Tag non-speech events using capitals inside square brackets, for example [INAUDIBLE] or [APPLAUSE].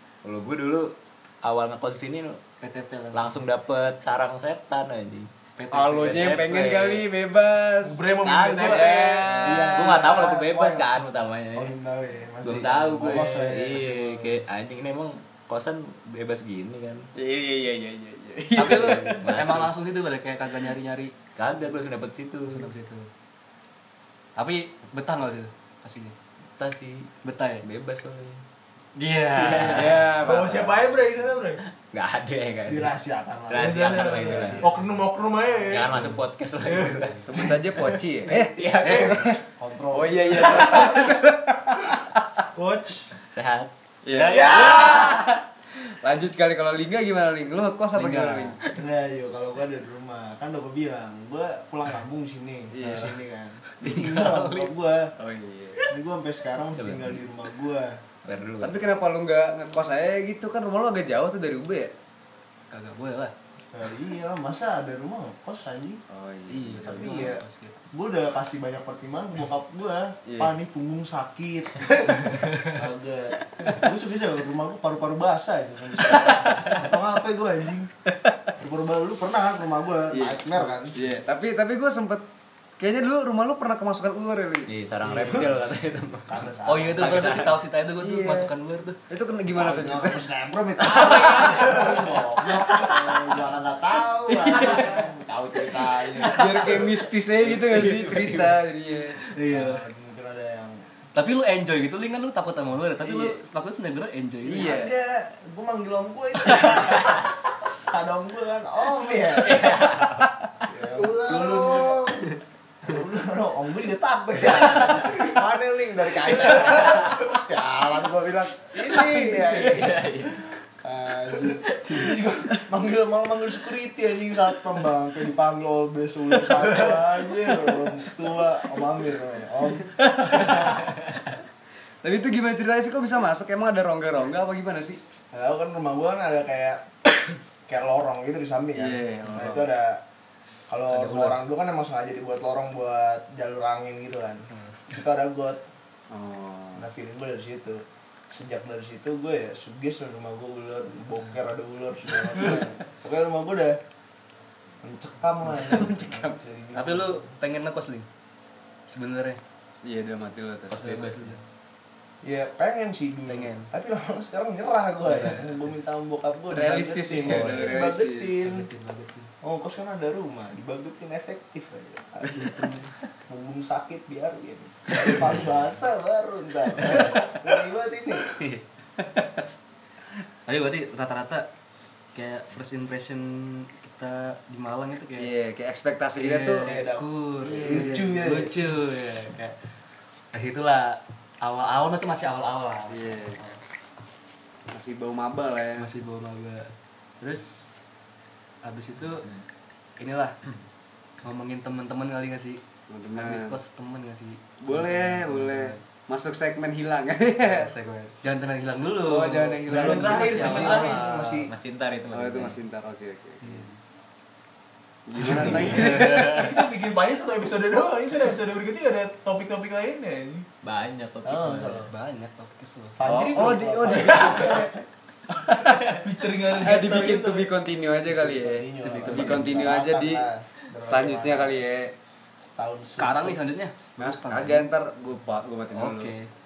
Kalau gue dulu awal ngekos di sini PTP langsung. langsung dapet sarang setan anjing. PTP. Alonya yang pengen kali, bebas ya. Bre mau Nah, minum gue, DP Iya. gue gak tau kalau gue bebas kan utamanya. Oh belum tahu ya masih Belum tahu gue. polos lah ya, masih Iya, polos. kayak anjing ini emang kosan bebas gini kan. Iya, iya, iya, iya, iya Tapi lu Masuk. emang langsung situ Bray kayak kagak nyari-nyari Kagak gue langsung dapet situ. langsung dari situ. Tapi betah enggak situ? Pastinya. Tas sih Betah ya? bebas soalnya. Iya. Iya, bawa siapa aja bre di sana bre Gak ada ya kan. Dirahasiakan lah Rahasiakan lah itu [LAUGHS] lah. oknum oknum aja ya. Jangan masuk podcast lagi. [LAUGHS] Sebut saja poci ya Eh, Iya. eh Kontrol oh iya, iya coach Sehat. Iya, iya Lanjut kali, kalau Lingga gimana Ling? Lu ngekos apa Lingga. gimana Ling? Nah, yuk kalau gua ada di rumah, kan udah gua bilang, gua pulang kampung sini, Iya. dari sini kan. Tinggal rumah gua. Oh iya Ini gua sampai sekarang masih Coba. tinggal di rumah gua. Bar dulu. Tapi kenapa lu gak ngekos aja gitu? Kan rumah lu agak jauh tuh dari UB ya? Kagak boleh lah. Nah, iya, masa ada rumah kos anjing? Oh Iya, Tapi kagak iya. boleh pas gitu. Gua udah kasih banyak pertimbangan ke bokap gua, Iya. "Pa, nih punggung [LAUGHS] sakit. Agak. Gua suka bisa ke rumah gua paru-paru basah aja. Atau apa gua anjing? Paru-paru basah lu pernah kan ke rumah gua, Iya. nightmare kan? Iya, tapi tapi gue sempet Kayaknya dulu rumah lu pernah kemasukan ular ya, Ling? Di sarang reptil katanya itu. Kagak Oh iya tuh Kagak kalau salah. cerita-cerita itu gue tuh Nah, Iya. masukkan luar tuh. Itu kena gimana tuh? Jangan hapus snapgram itu. Jangan nggak tahu. ah. Tahu ceritanya. Biar kayak mistis aja gitu gak sih cerita ya. jadinya Iya. Mungkin ada yang. Tapi lu enjoy gitu, Lin kan lu takut sama luar, tapi lu Iya. takut sebenarnya enjoy. gitu. Iya. Ada. Gue manggil om gue [LAUGHS] itu. Ada om gue kan. Om ya. Ya, Belum. Belum. Om gue juga takut ya. Mana link dari kain? Sialan gue bilang ini ya. ini. Anjir. Ini juga manggil malah manggil security anjing saat pembang kayak dipanggil all best ular satu aja om tua om Amir namanya. om Tapi itu gimana ceritanya sih kok bisa masuk? Emang ada rongga-rongga apa gimana sih? Nah, tahu kan rumah gua kan ada kayak [COUGHS] kayak lorong gitu di samping kan. Iya, nah, lorong. itu ada kalau Ada rumah orang dulu kan emang sengaja dibuat lorong buat jalur angin gitu kan. Hmm. Situ ada got. Oh. Nah, feeling gua dari situ. Sejak dari situ gue ya sugis lah rumah gua ular, boker ada ular [LAUGHS] segala macam. Pokoknya rumah gua udah mencekam lah. [LAUGHS] mencekam. Tapi lu pengen ngekos, Lin. Sebenarnya Iya udah mati lo tuh. Pas bebas. Ya pengen sih dulu. Pengen. Tapi lama sekarang nyerah gua ya. Gua minta sama bokap gua Iya. Realistis sih, dibagetin. ya, realistis. Dibagetin. Bagetin, bagetin. Oh, kos kan ada rumah, dibagetin efektif aja. Aduh, mumpung sakit biarin. Kalau palu basah baru ntar. Ini buat ini. Iya. [LAUGHS] Tapi berarti rata-rata kayak first impression kita di Malang itu kayak Iya, kayak ekspektasi kita tuh Iya. kan kurs Lucu ya. lucu ya kayak dari situlah awal-awal itu masih awal-awal masih, Iya. masih bau maba lah ya. masih bawa maba terus habis itu inilah [CLEARS THROAT] ngomongin temen-temen kali gak sih Teman-teman. habis kos temen gak sih Boleh, boleh. Masuk segmen hilang. Iya. Iya, Saya gue. jangan temen hilang dulu Oh, jangan yang hilang. Segmen terakhir, Masih segmen awal-awal. terakhir. Masih- Mas Cintar itu [LAUGHS] Oh, itu Cintar. masih ntar. Oke, oke. oke. Gimana lagi? kita bikin paling satu episode doang itu di episode berikutnya ada topik-topik lainnya anjing. Banyak topik. Oh, salah. banyak topik loh Fajri Oh, oh, belum di- apa-apa. oh, di- featuring ada Eh, [LAUGHS] dibikin to be continue aja kali ya. Continue To be- lah. To be continue aja di Lah, berapa selanjutnya lama? kali ya. Setahun sekarang nih selanjutnya Nah, Bagus tanggal. agak ntar gue gue matiin dulu. Oke.